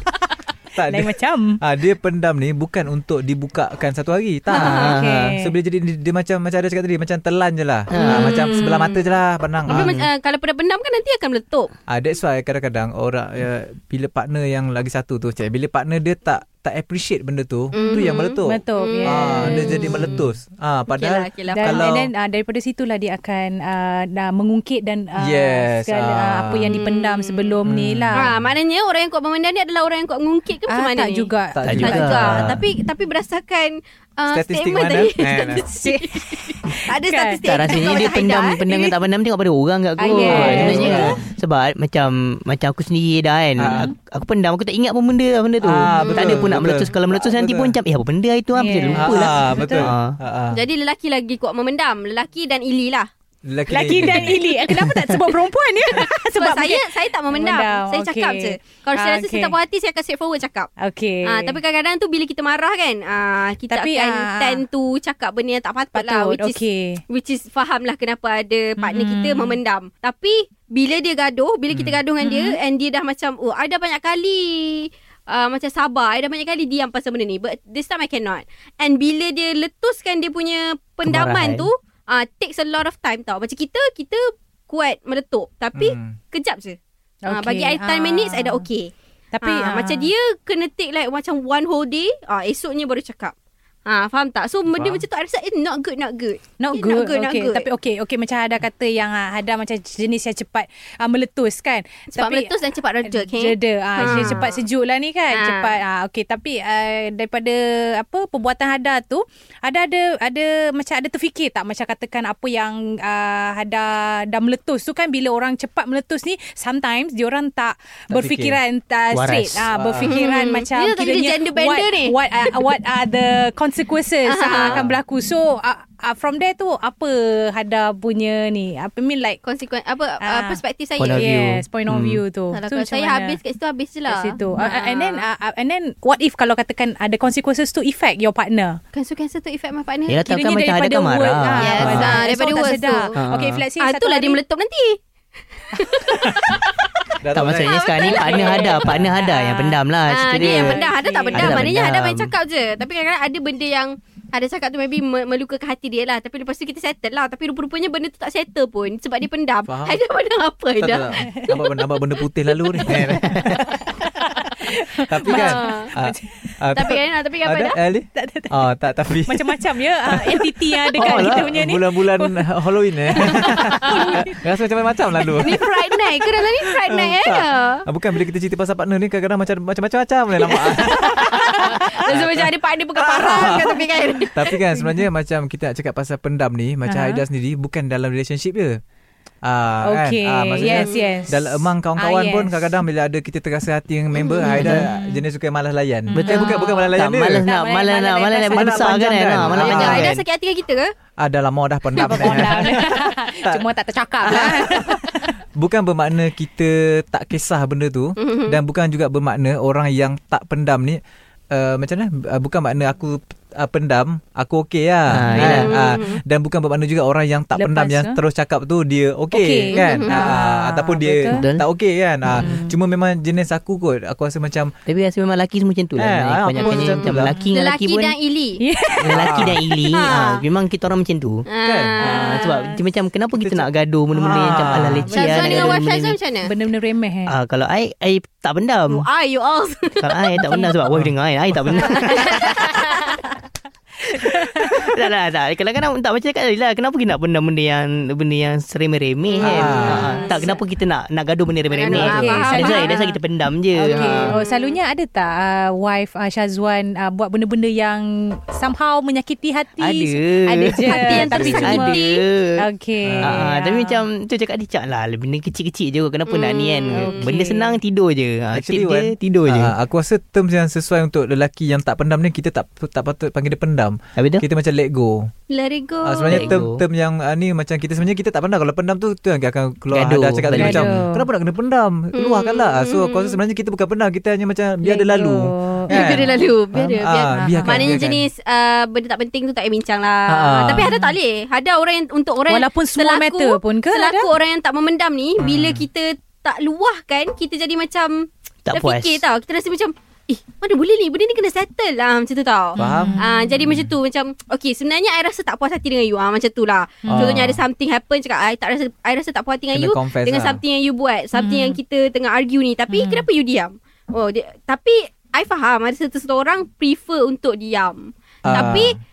tak, lain dia- macam. Ah dia pendam ni bukan untuk dibukakan satu hari. Tak. Ah. okay. So bila jadi dia, dia macam macam ada cakap tadi macam telan je lah. Ah, macam sebelah mata je lah pandang. Tapi Ah. macam, ah, kalau pada pendam kan nanti akan meletup. Ah that's why kadang-kadang orang uh, bila partner yang lagi satu tu cik, bila partner dia tak tak appreciate benda tu, mm-hmm. tu yang meletup. Betul. Yeah. Ah dia jadi meletus. Ah padahal Okey lah, okey lah. Dan, kalau Ah, and then uh, daripada situlah dia akan uh, dah mengungkit dan uh, Yes, segala uh, ah. apa yang dipendam sebelum ni Ha, lah. maknanya orang yang kuat memendam ni adalah orang yang kuat mengungkit ke macam Ah, mana tak ni? juga. Tak Tak juga. juga. Tapi tapi berdasarkan uh, Statistik statement mana? tadi. Eh, nah. statistik. tak ada Kan? statistik. Tak rasanya Kau dia macam pendam Haidar, eh. Pendam ke tak pendam Tengok pada orang kat Ah, kot yes. Sebenarnya Betul. kan Sebab macam Macam aku sendiri dah kan Ah. aku, aku pendam Aku tak ingat pun benda lah Benda tu Ah, betul, Tak ada pun nak betul. meletus Kalau meletus Ah, nanti betul. pun macam Eh apa benda itu lah Macam Yes. lupa lah ah, betul. Ah. Ah, ah. Jadi lelaki lagi kuat memendam. Lelaki dan Ili lah. Lelaki, Laki dan Ili. Eh, Kenapa tak sebut perempuan ya? Sebab, saya saya tak memendam. Memendam, Saya cakap okey. je. Kalau saya Ah, rasa okey. saya tak puas hati, saya akan straight forward cakap. Okay. Ah, tapi kadang-kadang tu bila kita marah kan, ah, kita tapi, Tapi, akan ah, tend to cakap benda yang tak patut, lah. patut. Which is Okay. Which is faham lah kenapa ada partner Hmm. mm-hmm. kita memendam. Tapi bila dia gaduh, bila kita gaduh dengan mm-hmm. dia Hmm. and dia dah macam, oh, I dah banyak kali uh, macam sabar. I dah banyak kali diam pasal benda ni. But this time I cannot. And bila dia letuskan dia punya pendaman Kemarahan. tu, uh, takes a lot of time tau. Macam kita, kita kuat meletup. Tapi Mm. kejap je. Okay. Uh, Okay, bagi I 10 Hmm. ah. minutes, I dah okay. Tapi ha, ah, macam dia kena take like macam one whole day, ah esoknya baru cakap. Ah, faham tak? So benda Faham. macam tu I rasa eh, not good, not good. Not Eh, good, not good, not okay. good. Tapi okay, okay macam ada kata yang ah, ada macam jenis yang cepat ah, meletus kan. Cepat Tapi, meletus dan cepat reda, okay? Jeda ah, ha. kan? Ha. cepat sejuk lah ni kan Ha. cepat ah okey tapi uh, daripada apa perbuatan Hada tu ada ada ada macam ada terfikir tak macam katakan apa yang uh, Hada dah meletus tu kan bila orang cepat meletus ni sometimes diorang tak, tak berfikiran tak Waras. straight ah Ah. berfikiran Hmm. macam Ya, tak jadi gender what, bender ni. what are, what are the consequences ah, akan berlaku so uh, uh, from there tu apa Hada punya ni apa I mean like Konsekuen apa Ah. ah. perspektif saya. Point of view. Yes, point of Hmm. view tu. Kalau tu kalau macam saya mana? habis kat situ habis je Kat lah. situ. Uh, Ah. and then uh, uh, and then what if kalau katakan ada consequences to effect your partner? Consequences Ah, tu effect my partner. Yelah, tak akan macam ada kan marah. ah, Yes, pasal- ah, so daripada tak words sedar. tu. Ah. Okay, if let's say Ah, satu itulah hari- dia meletup nanti. Dah Tak tahu, right? maksudnya sekarang ni partner ada, partner ada yang pendam lah Ah, cerita dia yang pendam Ada tak Ada pendam tak Maknanya ada pendam. main cakap je Tapi kadang-kadang ada benda yang Ada cakap tu maybe me- melukakan hati dia lah Tapi lepas tu kita settle lah Tapi rupa-rupanya benda tu tak settle pun Sebab dia pendam Faham. Ada pandang apa Tak, Aida tak, tak. Nampak, nampak benda putih lalu ni Tapi kan ah, ah, Tapi kan ah, Tapi kan apa Ada dah Ali? Tak, tak, tak. Ah, tak tapi Oh, lah. Macam-macam ya uh, entiti yang ada Oh, kat lah. kita punya ni. Bulan-bulan Halloween eh Rasa macam-macam lah dulu Ni fried night ke dalam ni fried night eh Ah, Bukan bila kita cerita pasal partner ni Kadang-kadang macam- macam-macam-macam boleh nampak Rasa macam ada pak dia pegang parang kat tepi kan Tapi kan sebenarnya Macam kita nak cakap pasal pendam ni Macam Aha. Aida sendiri Bukan dalam relationship je Ah, Okay, kan? ah, maksudnya yes, yes. Dalam among kawan-kawan Ah, pun yes. Mm-hmm. kadang-kadang bila ada kita terasa hati dengan member Aida jenis suka malas layan. Betul. Eh, bukan bukan malas layan Tak dia. malas Tak, nak malas- malas nak malas malas nak nak besar kan. panjang kan? kan? Ah, Malas Ah, panjang. Aida kan? sakit hati kat kita ke Ah, dah lama dah pendam. Apa pendam ni? Cuma tak tercakap lah. Bukan bermakna kita tak kisah benda tu Mhm. mm-hmm. dan bukan juga bermakna orang yang tak pendam ni uh, macam mana uh, bukan makna aku uh, pendam aku okey lah Ah, kan? yelah. Ah, dan bukan bermakna juga orang yang tak Lepas pendam yang tu. terus cakap tu dia okey Okey. kan Mhm. Ah, Ah, Mhm. ataupun dia betul. tak okey kan Ah, cuma memang jenis aku kot aku rasa macam Tapi rasa memang lelaki semua macam tu lah. Eh, ah, Banyak aku pun macam macam tu lah. lelaki dengan lelaki Lelaki pun. dan ili Lelaki dan ili. ah, Memang kita orang macam tu. kan Ah, sebab dia macam kenapa kita nak gaduh benda-benda yang macam Ah. ala leceh Syazwan lah, dengan gaduh Wan benda Syazwan ni. macam mana Benda-benda remeh eh. Ah, kalau I, I tak You pendam. are you all Kalau I tak benar sebab wife dengar I, I tak benar. tak, tak, tak. Kadang-kadang tak macam cakap tadi lah. Kenapa kita nak benda benda yang benda yang seremeh-remeh kan? Ah. Ah, tak, kenapa kita nak nak gaduh benda remeh-remeh? Aduh, Okay. faham. That's why, that's why kita pendam je. Okay. Ah. Oh, selalunya ada tak uh, wife uh, Syazwan uh, buat benda-benda yang somehow menyakiti hati? Ada. Ada je. Hati yang Tapi tersakiti. cuma- Ada. Okay. ya. Ah, ah, tapi macam tu cakap dicak lah Benda kecil-kecil je kot, Kenapa nak ni kan Hmm, Benda senang tidur je ah, Tip Actually, dia Wan, tidur je ah, aku rasa terms yang sesuai untuk lelaki yang tak pendam ni kita tak tak patut panggil dia pendam. Habis tu Kita macam let go. Let it go Ah, sebenarnya Let term, go. term yang ah, ni macam kita sebenarnya kita tak pandang kalau pendam tu tu yang akan keluar Gaduh. ada cakap tadi Gaduh. macam kenapa nak kena pendam keluarkanlah Ah, so Hmm. aku rasa sebenarnya kita bukan pendam kita hanya macam biar dia Let lalu go. Eh, kan? Biar dia lalu Biar dia Ah, biar, biarkan, Maknanya biarkan. jenis uh, Benda tak penting tu tak payah bincang lah Ah. Tapi ada tak boleh Ada orang yang Untuk orang yang Walaupun semua selaku, matter pun ke, Selaku ada? orang yang tak memendam ni Bila kita tak luahkan Kita jadi macam Tak puas. Terfikir tau Kita rasa macam Eh mana boleh ni Benda ni kena settle lah Macam tu tau Faham. Ah, jadi macam tu Macam Okay sebenarnya I rasa tak puas hati dengan you ah, Macam tu lah Contohnya Ah. ada something happen Cakap I tak rasa I rasa tak puas hati dengan you Kena confess Dengan lah. something yang you buat Something yang kita tengah argue ni Tapi kenapa you diam Oh dia, Tapi I faham Ada satu orang Prefer untuk diam Ah. Tapi